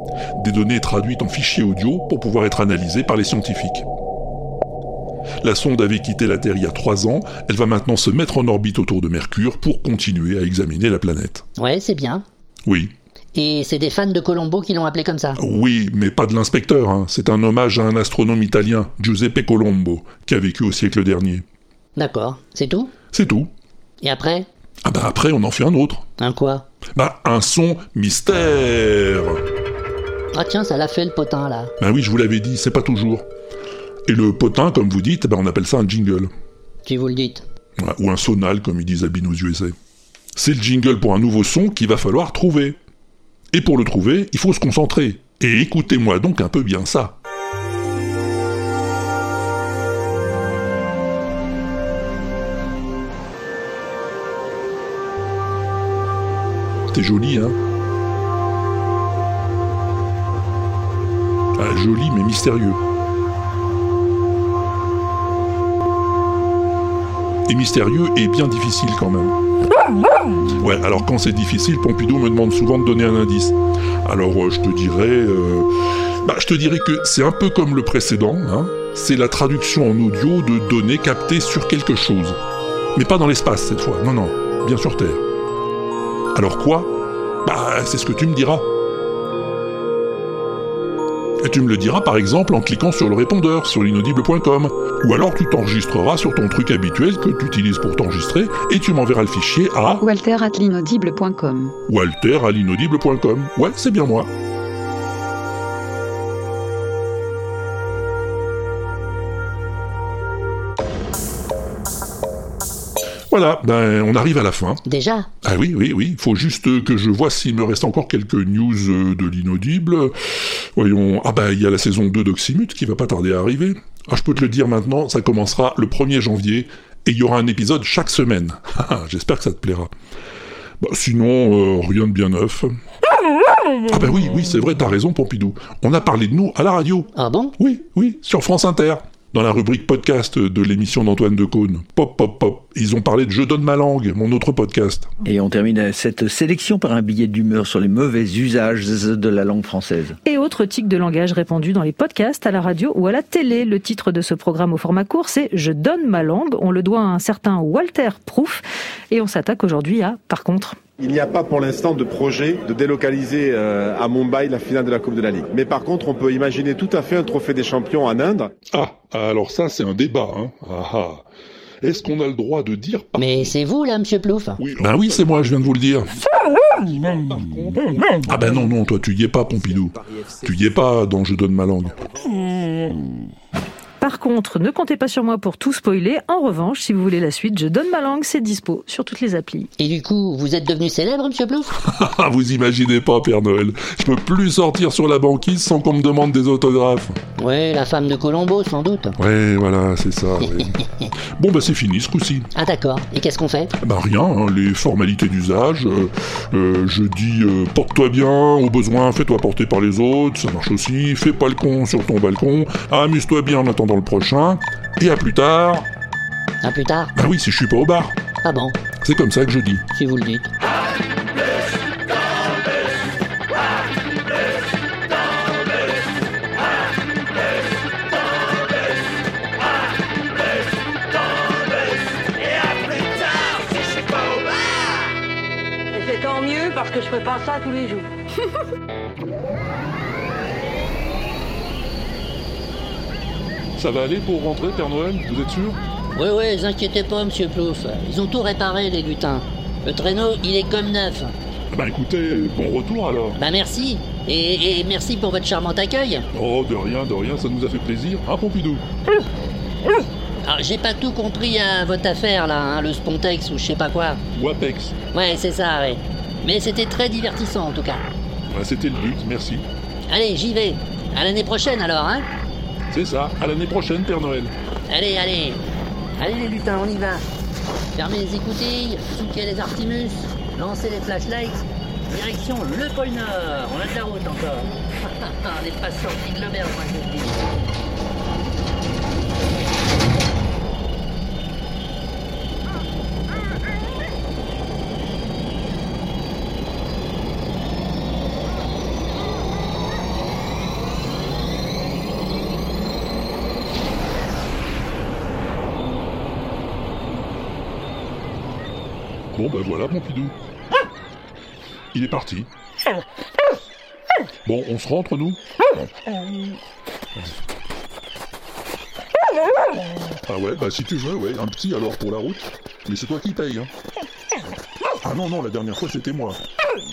Des données traduites en fichiers audio pour pouvoir être analysées par les scientifiques. La sonde avait quitté la Terre il y a trois ans, elle va maintenant se mettre en orbite autour de Mercure pour continuer à examiner la planète. Ouais, c'est bien. Oui, Et c'est des fans de Colombo qui l'ont appelé comme ça. Oui, mais pas de l'inspecteur. hein. C'est un hommage à un astronome italien, Giuseppe Colombo, qui a vécu au siècle dernier. D'accord, c'est tout? C'est tout. Et après? Ah bah après, on en fait un autre. Un quoi? Bah un son mystère. Ah tiens, ça l'a fait le potin là. Bah oui, je vous l'avais dit, c'est pas toujours. Et le potin, comme vous dites, bah on appelle ça un jingle. Si vous le dites. Ouais, Ou un sonal, comme ils disent à Binous USA. C'est le jingle pour un nouveau son qu'il va falloir trouver. Et pour le trouver, il faut se concentrer. Et écoutez-moi donc un peu bien ça. C'est joli, hein Ah, joli mais mystérieux. Et mystérieux et bien difficile quand même. Ouais, alors quand c'est difficile, Pompidou me demande souvent de donner un indice. Alors euh, je te dirais, euh, bah, je te dirais que c'est un peu comme le précédent. Hein. C'est la traduction en audio de données captées sur quelque chose, mais pas dans l'espace cette fois. Non, non, bien sur Terre. Alors quoi? Bah, c'est ce que tu me diras. Et tu me le diras par exemple en cliquant sur le répondeur sur l'inaudible.com. Ou alors tu t'enregistreras sur ton truc habituel que tu utilises pour t'enregistrer et tu m'enverras le fichier à Walter at l'inaudible.com. walter à l'inaudible.com. Ouais, c'est bien moi. Voilà, ben on arrive à la fin. Déjà Ah oui, oui, oui. Faut juste que je vois s'il me reste encore quelques news euh, de l'inaudible. Voyons. Ah bah il y a la saison 2 d'Oxymute qui va pas tarder à arriver. Ah, je peux te le dire maintenant, ça commencera le 1er janvier et il y aura un épisode chaque semaine. J'espère que ça te plaira. Bah, sinon, euh, rien de bien neuf. Ah ben oui, oui, c'est vrai, t'as raison, Pompidou. On a parlé de nous à la radio. Ah bon? Oui, oui, sur France Inter. Dans la rubrique podcast de l'émission d'Antoine Decaune. Pop, pop, pop. Ils ont parlé de Je donne ma langue, mon autre podcast. Et on termine cette sélection par un billet d'humeur sur les mauvais usages de la langue française. Et autres tics de langage répandus dans les podcasts, à la radio ou à la télé. Le titre de ce programme au format court, c'est Je donne ma langue. On le doit à un certain Walter Proof. Et on s'attaque aujourd'hui à Par contre. Il n'y a pas pour l'instant de projet de délocaliser euh, à Mumbai la finale de la Coupe de la Ligue. Mais par contre, on peut imaginer tout à fait un trophée des champions en Inde. Ah, alors ça c'est un débat. Hein. Ah, ah. Est-ce qu'on a le droit de dire Mais c'est vous là, monsieur Plouf oui, Ben oui, c'est moi, je viens de vous le dire. Ah ben non, non, toi tu y es pas, Pompidou. Tu y es pas dans Je donne ma langue. Par contre, ne comptez pas sur moi pour tout spoiler. En revanche, si vous voulez la suite, je donne ma langue, c'est dispo sur toutes les applis. Et du coup, vous êtes devenu célèbre, monsieur Plouf Vous imaginez pas, Père Noël. Je peux plus sortir sur la banquise sans qu'on me demande des autographes. Ouais, la femme de Colombo, sans doute. Ouais, voilà, c'est ça. ouais. bon, bah c'est fini ce coup-ci. Ah d'accord. Et qu'est-ce qu'on fait? Bah rien, hein, les formalités d'usage. euh, euh, je dis euh, porte-toi bien, au besoin fais-toi porter par les autres, ça marche aussi. Fais pas le con sur ton balcon. Amuse-toi bien en attendant le prochain. Et à plus tard. À plus tard Bah oui, si je suis pas au bar. Ah bon? C'est comme ça que je dis. Si vous le dites. Et c'est tant mieux parce que je fais pas ça tous les jours. Ça va aller pour rentrer, Père Noël? Vous êtes sûr? Oui, oui, vous inquiétez pas, monsieur Plouf. Ils ont tout réparé, les lutins. Le traîneau, il est comme neuf. Bah écoutez, bon retour alors. Bah merci. Et, et merci pour votre charmant accueil. Oh, de rien, de rien, ça nous a fait plaisir. Hein, Pompidou? Alors, j'ai pas tout compris à votre affaire, là, hein, le Spontex ou je sais pas quoi. Wapex. Ouais, c'est ça, ouais. Mais c'était très divertissant, en tout cas. Bah, C'était le but, merci. Allez, j'y vais. À l'année prochaine, alors, hein C'est ça, à l'année prochaine, Père Noël. Allez, allez. Allez, les lutins, on y va. Fermez les écoutilles, souquez les artimus, lancez les flashlights. Direction le pôle Nord. On a de la route encore. on n'est pas sorti de l'auberge, moi, je Bon, bah voilà, Pompidou. Il est parti. Bon, on se rentre, nous Ah ouais, bah si tu veux, ouais, un petit alors pour la route. Mais c'est toi qui paye, hein. Ah non, non, la dernière fois c'était moi.